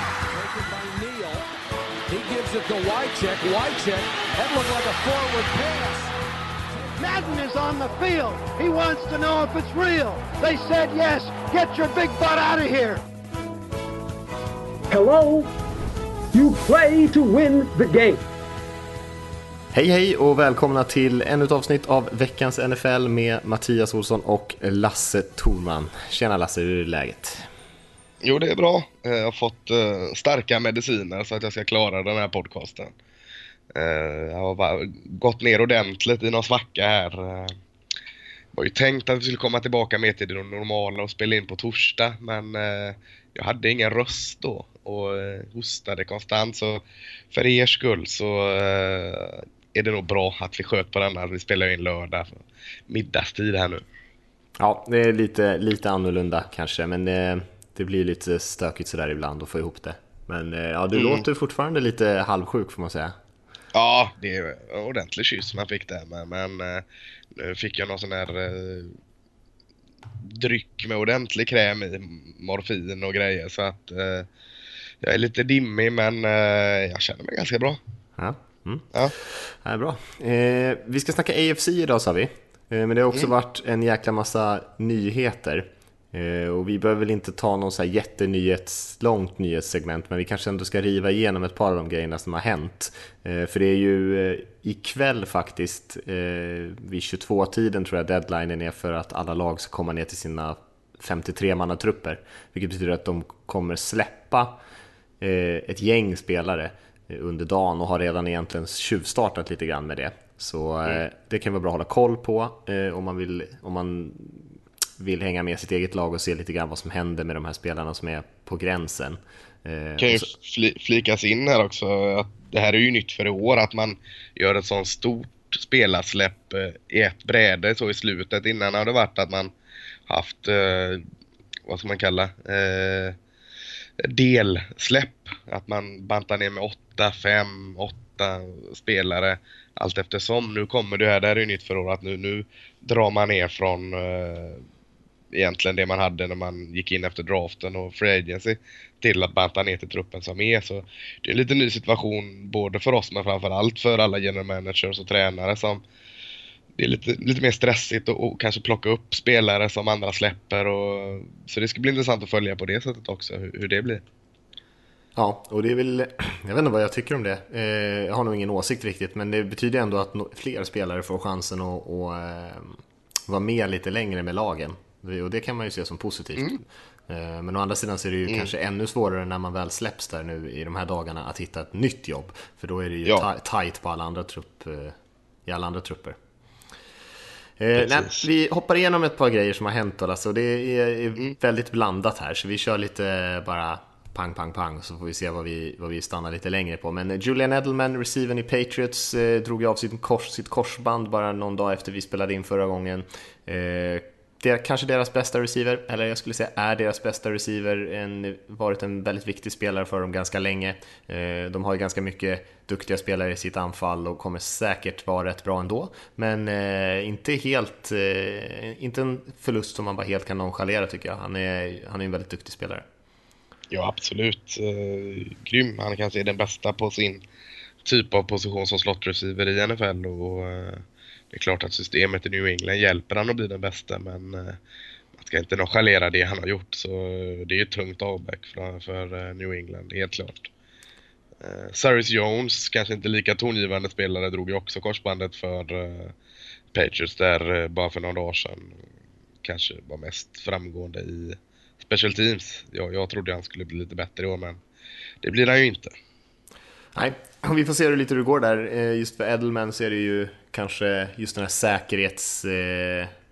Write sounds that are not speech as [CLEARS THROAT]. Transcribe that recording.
Gives it to Wycheck. Wycheck. That looked like a forward pass. Madden is on the field. He wants to know if it's real. They said yes. Get your big butt out of here. Hello? You play to win the game. Hej hej och välkomna till ännu ett avsnitt av veckans NFL med Mattias Olsson och Lasse Thorman. Tjena Lasse, hur är läget? Jo, det är bra. Eh, jag har fått eh, starka mediciner så att jag ska klara den här podcasten. Eh, jag har bara gått ner ordentligt i någon svacka här. Det var ju tänkt att vi skulle komma tillbaka mer till det normala och spela in på torsdag, men jag hade ingen röst då och hostade konstant. Så för er skull så är det nog bra att vi sköt på denna. Vi spelar in lördag middagstid här nu. Ja, det är lite, lite annorlunda kanske, men det, blir lite stökigt sådär ibland att få ihop det. Men eh, ja, du Mm. låter fortfarande lite halvsjuk får man säga. Ja, det är en ordentlig kyss man fick där men, men eh, nu fick jag någon sån här eh, dryck med ordentlig kräm i, morfin och grejer så att eh, jag är lite dimmig men eh, jag känner mig ganska bra. Ja, mm. Ja. ja bra. Vi ska snacka AFC idag sa vi, men det har också varit en jäkla massa nyheter. Eh, och vi behöver väl inte ta någon så här jättenyhets, långt nyhetssegment, men vi kanske ändå ska riva igenom ett par av de grejerna som har hänt. Eh, för det är ju eh, ikväll faktiskt, vid 22-tiden tror jag deadlinen är för att alla lag ska komma ner till sina 53-mannatrupper. Vilket betyder att de kommer släppa ett gäng spelare under dagen och har redan egentligen tjuvstartat lite grann med det. Så eh, det kan vara bra att hålla koll på om man vill, om man vill hänga med sitt eget lag och se lite grann vad som händer med de här spelarna som är på gränsen. Eh, kan ju så- fli, flikas in här också att det här är ju nytt för i år att man gör ett sånt stort spelarsläpp eh, i ett bräde så i slutet. Innan har det varit att man haft, eh, vad ska man kalla, eh, delsläpp. Att man bantar ner med åtta, fem, åtta spelare allt eftersom. Nu kommer det här, det här är ju nytt för i år, att nu, nu drar man ner från eh, egentligen det man hade när man gick in efter draften och free agency till att banta ner till truppen som är. Så det är en lite ny situation både för oss men framförallt för alla general managers och tränare som det är lite, lite mer stressigt och, och kanske plocka upp spelare som andra släpper och så det ska bli intressant att följa på det sättet också hur, hur det blir. Ja, och det är väl, [CLEARS THROAT] jag vet inte vad jag tycker om det. Eh, jag har nog ingen åsikt riktigt, men det betyder ändå att no- fler spelare får chansen att, att att vara med lite längre med lagen. Och det kan man ju se som positivt. Eh, Men å andra sidan så är det ju kanske ännu svårare när man väl släpps där nu i de här dagarna att hitta ett nytt jobb. För då är det ju Ja. tajt på alla andra trupp, eh, i alla andra trupper. Eh, nej, vi hoppar igenom ett par grejer som har hänt då, och det är, är väldigt blandat här. Så vi kör lite bara pang, pang, pang, så får vi se vad vi, vad vi stannar lite längre på. Men Julian Edelman, receiven i Patriots, eh, drog ju av sitt, kors, sitt korsband bara någon dag efter vi spelade in förra gången. Eh, det är kanske deras bästa receiver, eller jag skulle säga är deras bästa receiver, en, varit en väldigt viktig spelare för dem ganska länge. Eh, de har ju ganska mycket duktiga spelare i sitt anfall och kommer säkert vara rätt bra ändå. Men eh, inte helt, eh, inte en förlust som man bara helt kan nonchalera tycker jag. Han är, han är en väldigt duktig spelare. Ja absolut, grym. Han kanske är den bästa på sin typ av position som slot receiver i NFL och det är klart att systemet i New England hjälper han att bli den bästa men eh, man ska inte nonchalera det han har gjort så eh, det är ju ett tungt avbräck för, för eh, New England, helt klart. Cyrus Jones, kanske inte lika tongivande spelare, drog ju också korsbandet för eh, Patriots där eh, bara för några dagar sedan. Kanske var mest framgående i special teams. Jag, jag trodde han skulle bli lite bättre i år men det blir han ju inte. Nej, vi får se hur lite det går där. Just för Edelman så är det ju kanske just den här säkerhets... eh,